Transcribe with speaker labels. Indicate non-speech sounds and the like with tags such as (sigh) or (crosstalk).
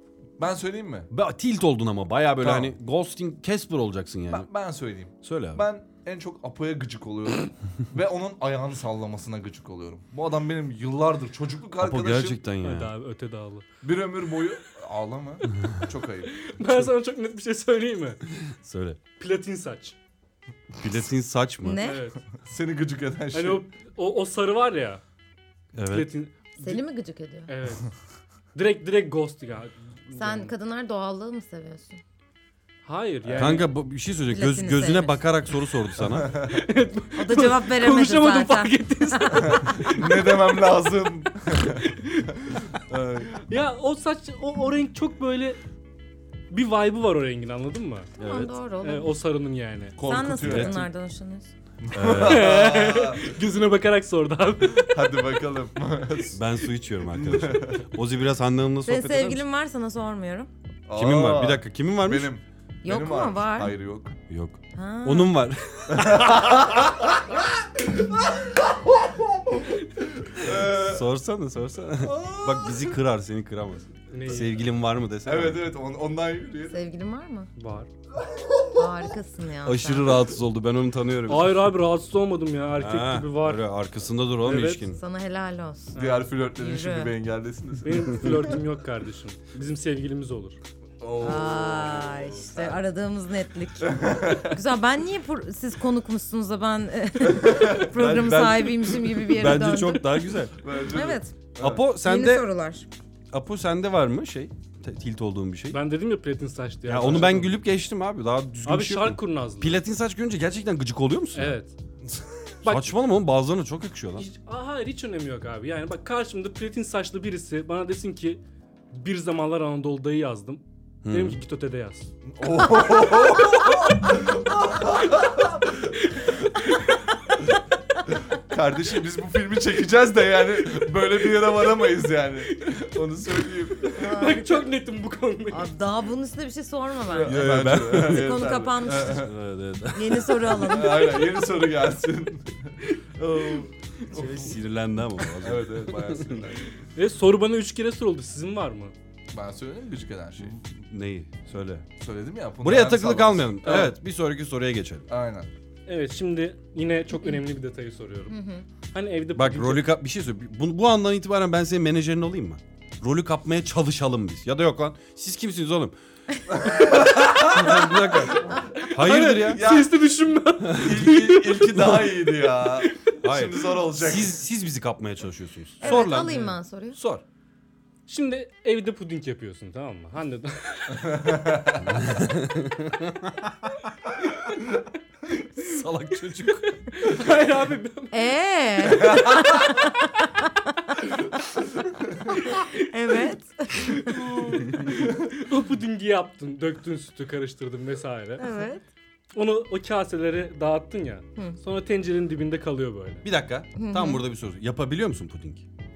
Speaker 1: Ben söyleyeyim mi?
Speaker 2: Be, tilt oldun ama baya böyle
Speaker 1: Tamam.
Speaker 2: hani ghosting Casper olacaksın yani.
Speaker 1: Ben, ben söyleyeyim.
Speaker 2: Söyle abi.
Speaker 1: Ben en çok Apo'ya
Speaker 2: (laughs)
Speaker 1: gıcık oluyorum ve onun ayağını sallamasına gıcık oluyorum. Bu adam benim yıllardır çocukluk
Speaker 2: Apo
Speaker 1: arkadaşım.
Speaker 2: gerçekten
Speaker 3: Hadi
Speaker 2: ya.
Speaker 3: abi öte dağlı.
Speaker 1: Bir ömür boyu ağlama.
Speaker 2: (laughs)
Speaker 1: çok ayıp.
Speaker 3: Ben sana çok net bir şey söyleyeyim mi?
Speaker 2: Söyle.
Speaker 3: Platin saç.
Speaker 2: Platin saç mı?
Speaker 4: Ne?
Speaker 3: Evet.
Speaker 1: Seni gıcık eden şey.
Speaker 3: Hani o, o, o sarı var ya.
Speaker 2: Evet.
Speaker 3: Platin.
Speaker 4: Seni mi gıcık ediyor?
Speaker 3: Evet. (laughs) direkt direkt ghost ya.
Speaker 4: Sen kadınlar doğallığı mı seviyorsun?
Speaker 3: Hayır yani.
Speaker 2: Kanka bu- bir şey söyleyecek. Göz,
Speaker 4: Platini
Speaker 2: gözüne
Speaker 4: sevmez.
Speaker 2: bakarak soru sordu
Speaker 1: (laughs)
Speaker 2: sana.
Speaker 4: O da cevap veremedi
Speaker 3: Konuşamadım
Speaker 4: zaten.
Speaker 3: fark ettiniz. mi?
Speaker 1: ne demem lazım? (laughs) Ay,
Speaker 3: ya o saç o, o renk çok böyle bir vibe'ı var o rengin anladın mı?
Speaker 4: Tamam doğru olur.
Speaker 3: Evet, o sarının yani. (laughs)
Speaker 4: Sen nasıl
Speaker 1: korkutuyor.
Speaker 4: kadınlardan hoşlanıyorsun?
Speaker 1: (laughs)
Speaker 3: Gözüne bakarak sordu
Speaker 2: (laughs)
Speaker 3: abi.
Speaker 1: Hadi bakalım.
Speaker 2: Ben su içiyorum arkadaşlar. Ozi biraz Hande Hanım'la
Speaker 4: Senin
Speaker 2: sohbet eder misin?
Speaker 4: sevgilin var sana sormuyorum.
Speaker 2: (laughs) Kimin
Speaker 1: Aa,
Speaker 2: var? Bir dakika kimin varmış?
Speaker 1: Benim.
Speaker 4: Yok
Speaker 1: Benim
Speaker 4: mu?
Speaker 1: varmış.
Speaker 4: Var.
Speaker 1: Hayır yok.
Speaker 2: Yok.
Speaker 4: Ha.
Speaker 2: Onun (laughs) var.
Speaker 1: Ee,
Speaker 2: sorsana sorsana. Bak bizi kırar seni kıramaz.
Speaker 3: Neyi?
Speaker 2: Sevgilin var mı desene.
Speaker 1: Evet evet on- ondan yürüyor.
Speaker 4: Sevgilin var
Speaker 2: (laughs)
Speaker 4: mı?
Speaker 3: Var.
Speaker 4: Harikasın ya.
Speaker 2: Aşırı
Speaker 4: sen.
Speaker 2: rahatsız oldu ben onu tanıyorum.
Speaker 3: Hayır abi rahatsız olmadım ya erkek
Speaker 2: Ha,
Speaker 3: gibi var.
Speaker 2: öyle arkasında dur oğlum
Speaker 3: Evet.
Speaker 2: ilişkin.
Speaker 4: Sana helal olsun.
Speaker 1: Diğer flörtlerin
Speaker 4: Yürü.
Speaker 1: şimdi bir
Speaker 2: (laughs)
Speaker 1: engeldesiniz.
Speaker 3: Benim flörtüm yok kardeşim. Bizim sevgilimiz olur.
Speaker 1: Oo.
Speaker 4: Aa işte aradığımız
Speaker 2: (laughs)
Speaker 4: netlik. Güzel ben niye pro- siz konukmuşsunuz da ben e, programın
Speaker 2: (laughs) Ben- ben-
Speaker 4: sahibiymişim gibi bir yere
Speaker 2: Bence
Speaker 4: döndüm.
Speaker 2: çok daha
Speaker 1: (laughs)
Speaker 2: güzel.
Speaker 1: Bence de.
Speaker 4: Evet.
Speaker 2: Apo
Speaker 4: Yeni
Speaker 2: sende
Speaker 4: sorular.
Speaker 2: Apo sende var mı şey? Te- tilt olduğun bir şey.
Speaker 3: Ben dedim ya platin saç diye.
Speaker 2: ya onu ben gülüp geçtim abi. Daha düzgün
Speaker 3: Abi
Speaker 2: bir şey
Speaker 3: şark
Speaker 2: yok. mu?
Speaker 3: kurnazlı.
Speaker 2: Platin saç görünce gerçekten gıcık oluyor musun?
Speaker 3: Evet. Bak-
Speaker 2: Saçmalama oğlum bazılarına çok yakışıyor lan.
Speaker 3: Hiç, aa, hayır hiç önemi yok abi. Yani bak karşımda platin saçlı birisi bana desin ki bir zamanlar Anadolu'dayı yazdım. Derim ki git ötede yaz.
Speaker 1: Kardeşim biz bu filmi çekeceğiz de yani böyle bir yere varamayız yani. Onu söyleyeyim.
Speaker 3: Bak çok netim bu konuda.
Speaker 4: Abi daha bunun üstüne bir şey sorma ben.
Speaker 2: yo, ben-
Speaker 1: Bence-
Speaker 4: Konu kapanmıştır.
Speaker 2: Evet evet. (laughs)
Speaker 4: Yeni soru alalım.
Speaker 1: Aynen yeni soru gelsin. (laughs) Oo.
Speaker 2: Şey sinirlendi ama bazen.
Speaker 1: evet evet bayağı sinirlendim.
Speaker 3: Ve soru bana üç kere soruldu. Sizin var mı?
Speaker 1: Ben söyledim mi gıcık eden şeyi?
Speaker 2: Neyi? Söyle.
Speaker 1: Söyledim ya. bunu
Speaker 2: Buraya
Speaker 1: yani
Speaker 2: takılı
Speaker 1: sallamasın.
Speaker 2: kalmayalım. Evet. bir sonraki soruya geçelim.
Speaker 1: Aynen.
Speaker 3: Evet şimdi yine çok önemli bir detayı soruyorum. Hani evde
Speaker 2: Bak
Speaker 3: puding-
Speaker 2: rolü kap bir şey söyle. Bu, bu andan itibaren ben senin menajerin olayım mı? Rolü kapmaya çalışalım biz. Ya da yok lan. Siz kimsiniz oğlum? bir dakika. Hayırdır ya?
Speaker 1: Ya
Speaker 3: Sesli düşünme.
Speaker 1: ilki, ilki daha iyiydi ya.
Speaker 2: Hayır.
Speaker 1: Şimdi zor olacak.
Speaker 2: Siz siz bizi kapmaya çalışıyorsunuz.
Speaker 4: Evet
Speaker 2: Sor lan.
Speaker 4: alayım ben soruyu.
Speaker 2: Sor.
Speaker 3: Şimdi evde puding Hani (laughs) yapıyorsun tamam mı? Hande
Speaker 2: Salak çocuk.
Speaker 3: Hayır abi ben-
Speaker 2: (laughs)
Speaker 4: Ee. (laughs)
Speaker 2: (laughs)
Speaker 4: evet.
Speaker 3: pudingi yaptın, döktün sütü karıştırdın vesaire.
Speaker 4: Evet.
Speaker 3: Onu o kaselere dağıttın ya.
Speaker 4: Hı.
Speaker 3: Sonra tencerenin dibinde kalıyor böyle.
Speaker 2: Bir dakika. Tam burada bir soru. Yapabiliyor musun puding?